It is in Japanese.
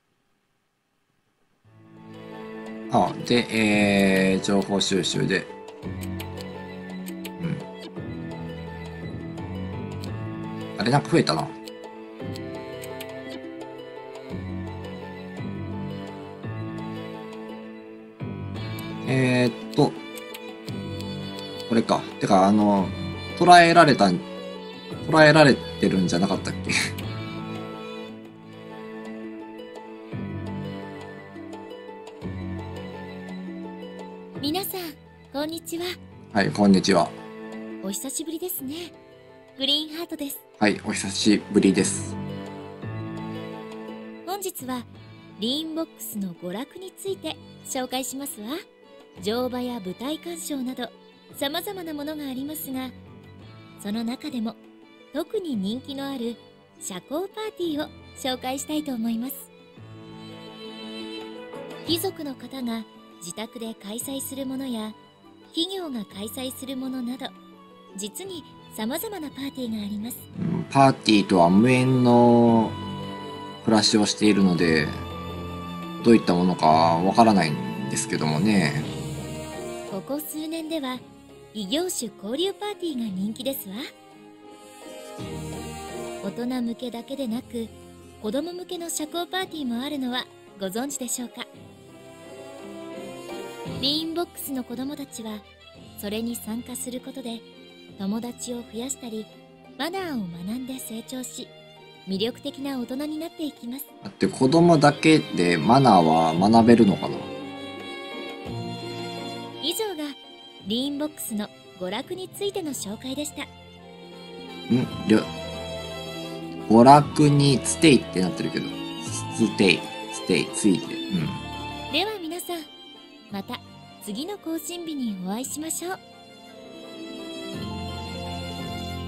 す。はあ、で、えー、情報収集で。れなんか増えたな。えー、っと、これか。てか、あの、捉えられた、捉えられてるんじゃなかったっけ？皆さんこんにちははい、こんにちは。お久しぶりですねグリーンハートですはい、お久しぶりです。本日はリーンボックスの娯楽について紹介しますわ乗馬や舞台鑑賞など様々なものがありますがその中でも特に人気のある社交パーティーを紹介したいと思います貴族の方が自宅で開催するものや企業が開催するものなど実に様々なパーティーがあります。うんパーティーとは無縁の暮らしをしているので、どういったものかわからないんですけどもね。ここ数年では異業種交流パーティーが人気ですわ。大人向けだけでなく子供向けの社交パーティーもあるのはご存知でしょうか？リーンボックスの子供たちはそれに参加することで友達を増やしたりマナーを学んで成長し魅力的な大人になっていきます。だって子供だけでマナーは学べるのかな？以上がリーンボックスの娯楽についての紹介でした。んりょ娯楽にステイってなってるけど、ステイ、ステイ、ついて。うん。では皆さんまた次の更新日にお会いしましょう